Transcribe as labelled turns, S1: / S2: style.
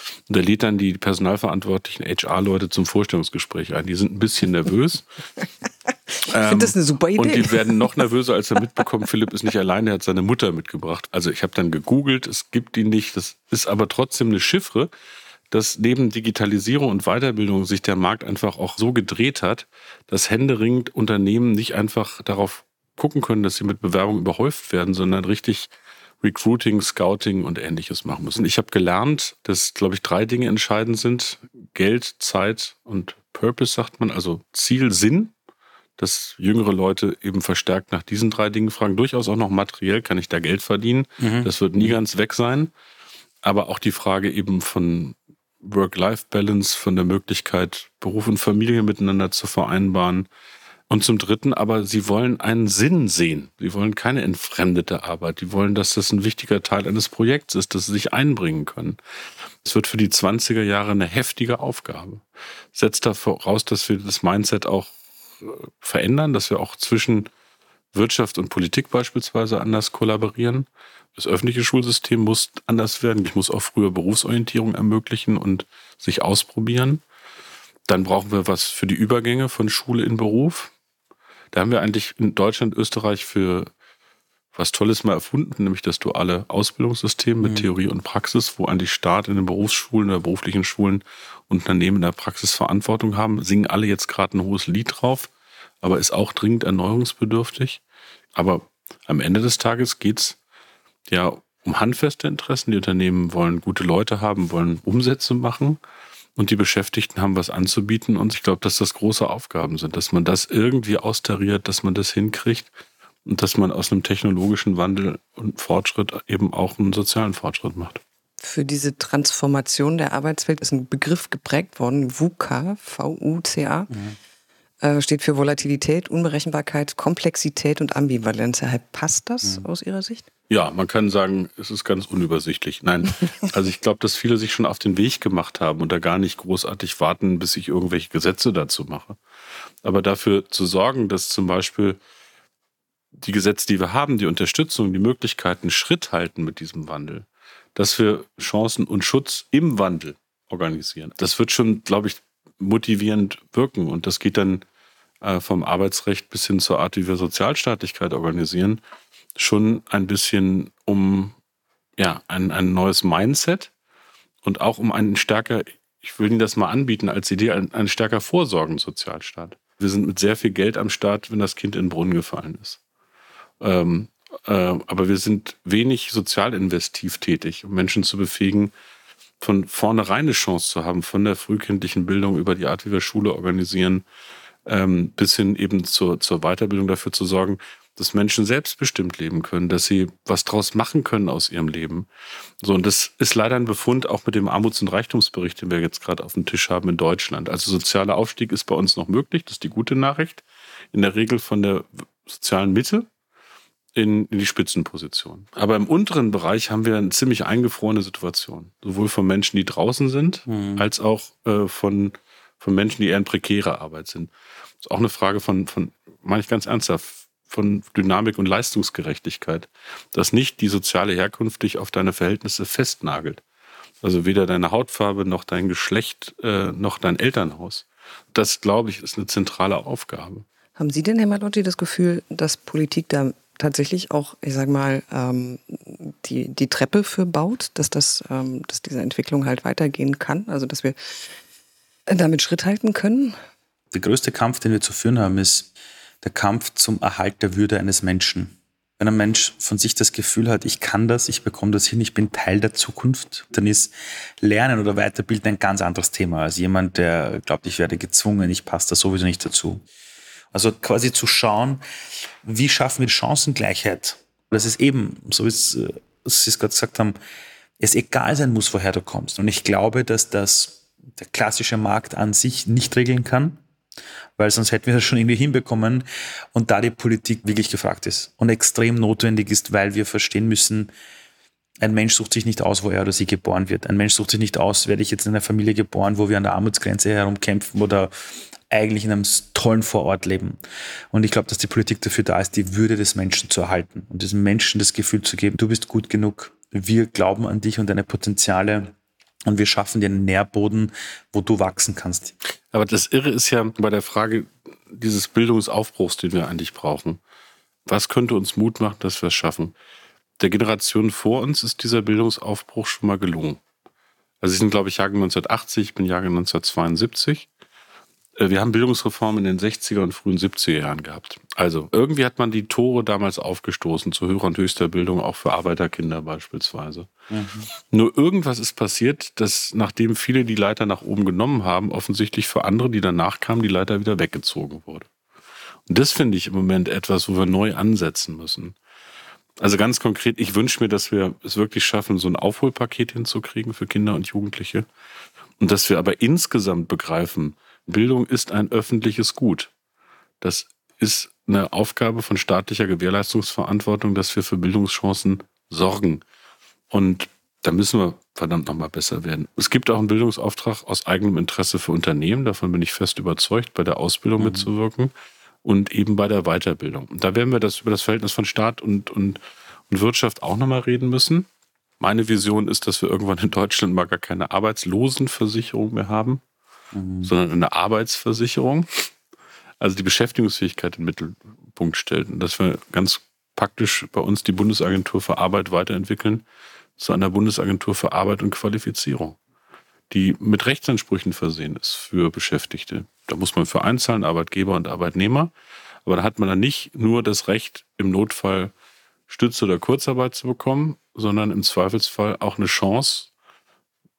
S1: Und er lädt dann die personalverantwortlichen HR-Leute zum Vorstellungsgespräch ein. Die sind ein bisschen nervös.
S2: ich finde das eine super Idee.
S1: Und die werden noch nervöser, als er mitbekommt, Philipp ist nicht alleine, er hat seine Mutter mitgebracht. Also ich habe dann gegoogelt, es gibt die nicht. Das ist aber trotzdem eine Chiffre, dass neben Digitalisierung und Weiterbildung sich der Markt einfach auch so gedreht hat, dass händeringend Unternehmen nicht einfach darauf gucken können, dass sie mit Bewerbungen überhäuft werden, sondern richtig Recruiting, Scouting und ähnliches machen müssen. Ich habe gelernt, dass, glaube ich, drei Dinge entscheidend sind. Geld, Zeit und Purpose, sagt man, also Ziel, Sinn. Dass jüngere Leute eben verstärkt nach diesen drei Dingen fragen. Durchaus auch noch materiell, kann ich da Geld verdienen? Mhm. Das wird nie ganz weg sein. Aber auch die Frage eben von Work-Life-Balance, von der Möglichkeit, Beruf und Familie miteinander zu vereinbaren, und zum Dritten aber, sie wollen einen Sinn sehen. Sie wollen keine entfremdete Arbeit. Die wollen, dass das ein wichtiger Teil eines Projekts ist, dass sie sich einbringen können. Es wird für die 20er Jahre eine heftige Aufgabe. Setzt voraus, dass wir das Mindset auch äh, verändern, dass wir auch zwischen Wirtschaft und Politik beispielsweise anders kollaborieren. Das öffentliche Schulsystem muss anders werden. Ich muss auch früher Berufsorientierung ermöglichen und sich ausprobieren. Dann brauchen wir was für die Übergänge von Schule in Beruf. Da haben wir eigentlich in Deutschland, Österreich für was Tolles mal erfunden, nämlich das duale Ausbildungssystem mit mhm. Theorie und Praxis, wo eigentlich Staat in den Berufsschulen oder beruflichen Schulen Unternehmen in der Praxis Verantwortung haben. Singen alle jetzt gerade ein hohes Lied drauf, aber ist auch dringend erneuerungsbedürftig. Aber am Ende des Tages geht's ja um handfeste Interessen. Die Unternehmen wollen gute Leute haben, wollen Umsätze machen und die Beschäftigten haben was anzubieten. Und ich glaube, dass das große Aufgaben sind, dass man das irgendwie austariert, dass man das hinkriegt und dass man aus einem technologischen Wandel und Fortschritt eben auch einen sozialen Fortschritt macht.
S2: Für diese Transformation der Arbeitswelt ist ein Begriff geprägt worden, VUCA, V-U-C-A. Mhm. Äh, steht für Volatilität, Unberechenbarkeit, Komplexität und Ambivalenz. Passt das mhm. aus Ihrer Sicht?
S1: Ja, man kann sagen, es ist ganz unübersichtlich. Nein, also ich glaube, dass viele sich schon auf den Weg gemacht haben und da gar nicht großartig warten, bis ich irgendwelche Gesetze dazu mache. Aber dafür zu sorgen, dass zum Beispiel die Gesetze, die wir haben, die Unterstützung, die Möglichkeiten Schritt halten mit diesem Wandel, dass wir Chancen und Schutz im Wandel organisieren. Das wird schon, glaube ich, motivierend wirken und das geht dann äh, vom Arbeitsrecht bis hin zur Art, wie wir Sozialstaatlichkeit organisieren, schon ein bisschen um ja, ein, ein neues Mindset und auch um einen stärker, ich will Ihnen das mal anbieten als Idee, einen, einen stärker vorsorgenden Sozialstaat. Wir sind mit sehr viel Geld am Start, wenn das Kind in den Brunnen gefallen ist. Ähm, äh, aber wir sind wenig sozial investiv tätig, um Menschen zu befähigen, von vornherein eine Chance zu haben, von der frühkindlichen Bildung über die Art, wie wir Schule organisieren, ähm, bis hin eben zur, zur Weiterbildung dafür zu sorgen, dass Menschen selbstbestimmt leben können, dass sie was draus machen können aus ihrem Leben. So, und das ist leider ein Befund auch mit dem Armuts- und Reichtumsbericht, den wir jetzt gerade auf dem Tisch haben in Deutschland. Also sozialer Aufstieg ist bei uns noch möglich, das ist die gute Nachricht. In der Regel von der sozialen Mitte in, in die Spitzenposition. Aber im unteren Bereich haben wir eine ziemlich eingefrorene Situation. Sowohl von Menschen, die draußen sind, mhm. als auch äh, von, von Menschen, die eher in prekärer Arbeit sind. Das ist auch eine Frage von, von meine ich ganz ernsthaft, von Dynamik und Leistungsgerechtigkeit, dass nicht die soziale Herkunft dich auf deine Verhältnisse festnagelt. Also weder deine Hautfarbe noch dein Geschlecht äh, noch dein Elternhaus. Das, glaube ich, ist eine zentrale Aufgabe.
S2: Haben Sie denn, Herr Malotti, das Gefühl, dass Politik da tatsächlich auch, ich sage mal, ähm, die, die Treppe für baut, dass, das, ähm, dass diese Entwicklung halt weitergehen kann? Also dass wir damit Schritt halten können?
S3: Der größte Kampf, den wir zu führen haben, ist der Kampf zum Erhalt der Würde eines Menschen. Wenn ein Mensch von sich das Gefühl hat, ich kann das, ich bekomme das hin, ich bin Teil der Zukunft, dann ist Lernen oder Weiterbilden ein ganz anderes Thema als jemand, der glaubt, ich werde gezwungen, ich passe da sowieso nicht dazu. Also quasi zu schauen, wie schaffen wir Chancengleichheit. Das ist eben, so wie äh, Sie es gerade gesagt haben, es egal sein muss, woher du kommst. Und ich glaube, dass das der klassische Markt an sich nicht regeln kann Weil sonst hätten wir das schon irgendwie hinbekommen und da die Politik wirklich gefragt ist und extrem notwendig ist, weil wir verstehen müssen, ein Mensch sucht sich nicht aus, wo er oder sie geboren wird. Ein Mensch sucht sich nicht aus, werde ich jetzt in einer Familie geboren, wo wir an der Armutsgrenze herumkämpfen oder eigentlich in einem tollen Vorort leben. Und ich glaube, dass die Politik dafür da ist, die Würde des Menschen zu erhalten und diesem Menschen das Gefühl zu geben, du bist gut genug, wir glauben an dich und deine Potenziale und wir schaffen dir einen Nährboden, wo du wachsen kannst.
S1: Aber das Irre ist ja bei der Frage dieses Bildungsaufbruchs, den wir eigentlich brauchen. Was könnte uns Mut machen, dass wir es schaffen? Der Generation vor uns ist dieser Bildungsaufbruch schon mal gelungen. Also Sie sind, glaube ich, Jahrgang 1980, ich bin Jahrgang 1972. Äh, wir haben Bildungsreformen in den 60er und frühen 70er Jahren gehabt. Also irgendwie hat man die Tore damals aufgestoßen zu höherer und höchster Bildung, auch für Arbeiterkinder beispielsweise. Mhm. Nur irgendwas ist passiert, dass nachdem viele die Leiter nach oben genommen haben, offensichtlich für andere, die danach kamen, die Leiter wieder weggezogen wurde. Und das finde ich im Moment etwas, wo wir neu ansetzen müssen. Also ganz konkret, ich wünsche mir, dass wir es wirklich schaffen, so ein Aufholpaket hinzukriegen für Kinder und Jugendliche. Und dass wir aber insgesamt begreifen, Bildung ist ein öffentliches Gut. Das ist eine Aufgabe von staatlicher Gewährleistungsverantwortung, dass wir für Bildungschancen sorgen. Und da müssen wir verdammt nochmal besser werden. Es gibt auch einen Bildungsauftrag aus eigenem Interesse für Unternehmen. Davon bin ich fest überzeugt, bei der Ausbildung mhm. mitzuwirken und eben bei der Weiterbildung. Und da werden wir das über das Verhältnis von Staat und, und, und Wirtschaft auch nochmal reden müssen. Meine Vision ist, dass wir irgendwann in Deutschland mal gar keine Arbeitslosenversicherung mehr haben mhm. sondern eine Arbeitsversicherung, also die Beschäftigungsfähigkeit in den Mittelpunkt stellt. Und dass wir ganz praktisch bei uns die Bundesagentur für Arbeit weiterentwickeln zu einer Bundesagentur für Arbeit und Qualifizierung, die mit Rechtsansprüchen versehen ist für Beschäftigte. Da muss man für einzahlen, Arbeitgeber und Arbeitnehmer. Aber da hat man dann nicht nur das Recht, im Notfall Stütze oder Kurzarbeit zu bekommen, sondern im Zweifelsfall auch eine Chance,